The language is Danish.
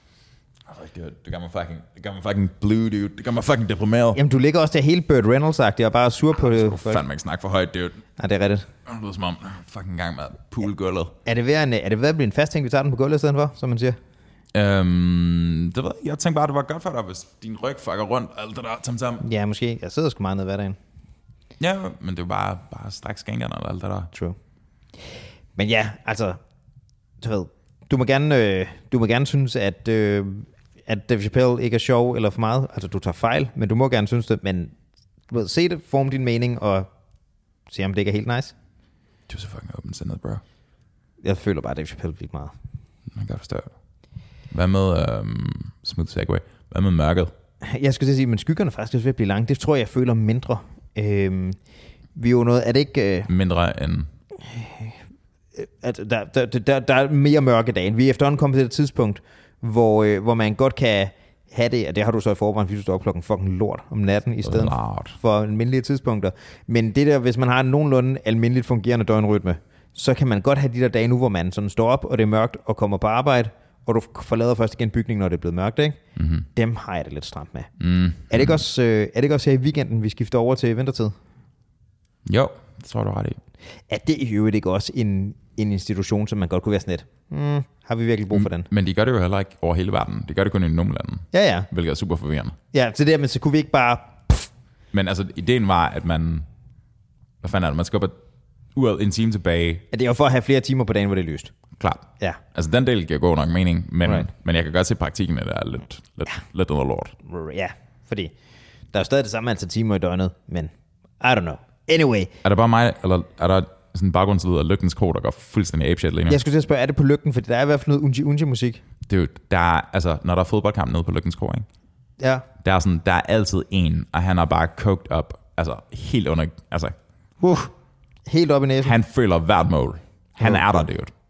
Altså, gør, det gør mig fucking, det gør mig fucking blue, dude. Det gør mig fucking deprimeret. Jamen, du ligger også der helt Burt reynolds og er bare sur på Jeg det. skulle fandme ikke snakke for højt, dude. Nej, det er rigtigt. Det lyder som om, fucking gang med poolgulvet. Er det ved at, er det ved at blive en fast ting, vi tager den på gulvet i stedet for, som man siger? Øhm, det ved jeg, ikke. jeg tænkte bare, det var godt for dig, hvis din ryg fucker rundt, alt det der, tam tam. Ja, måske. Jeg sidder sgu meget ned i hverdagen. Ja, men det er jo bare, bare straks gængerne og alt det der. True. Men ja, altså, du ved, du må gerne, øh, du må gerne synes, at, øh, at Dave Chappelle ikke er sjov eller for meget. Altså, du tager fejl, men du må gerne synes det. Men du ved, se det, form din mening, og se om det ikke er helt nice. Du er så fucking åben bro. Jeg føler bare, at Dave Chappelle vildt meget. Man kan godt forstå. Hvad med, øhm, smooth segue, hvad med mørket? Jeg skulle til at sige, men skyggerne er faktisk også ved at blive lange. Det tror jeg, jeg føler mindre. Øhm, vi er jo noget, er det ikke... Øh, Mindre end, at der, der, der- der, der er mere mørke dage. Vi er efterhånden kommet til et tidspunkt, hvor, øh, hvor man godt kan have det, og det har du så i forvejen, fordi du står op klokken fucking lort om natten, i stedet Lort. for almindelige tidspunkter. Men det der, hvis man har en nogenlunde almindeligt fungerende døgnrytme, så kan man godt have de der dage nu, hvor man sådan står op, og det er mørkt, og kommer på arbejde, og du forlader først igen bygningen, når det er blevet mørkt, ikke? Mm-hmm. Dem har jeg det lidt stramt med. Mm-hmm. Er, det ikke også, øh, er det ikke også her i weekenden, vi skifter over til vintertid? jo, det tror jeg, du har ret i. er det i øvrigt ikke også en, en institution, som man godt kunne være sådan lidt, mm, har vi virkelig brug for den? Men de gør det jo heller ikke over hele verden. De gør det kun i nogle lande, Ja, ja. hvilket er super forvirrende. Ja, så der, men så kunne vi ikke bare... Men altså, ideen var, at man... Hvad fanden er det? Man skubber uret en time tilbage. Ja, det er jo for at have flere timer på dagen, hvor det er lyst. Klart. Ja, Altså, den del giver god nok mening, men, Right. right. men jeg kan godt se praktikken, at det er lidt, lidt, ja. lidt noget lort. ja, fordi der er jo stadig det samme antal timer i døgnet, men I don't know. Anyway, Er det bare mig, eller er der sådan en baggrundslyd af Lygtens Kro, der går fuldstændig apeshit lige nu? jeg skulle til at spørge, er det på lygten? Fordi der er i hvert fald noget unji-unji-musik. Det er jo, der er, altså, når der er fodboldkamp nede på Lygtens Kro, ikke? Ja, Der er, sådan, der er altid en, og han er bare coked up. Altså, helt under... Altså, uh, helt op i næsen. han føler hvert mål. Han Ja. er der, dude.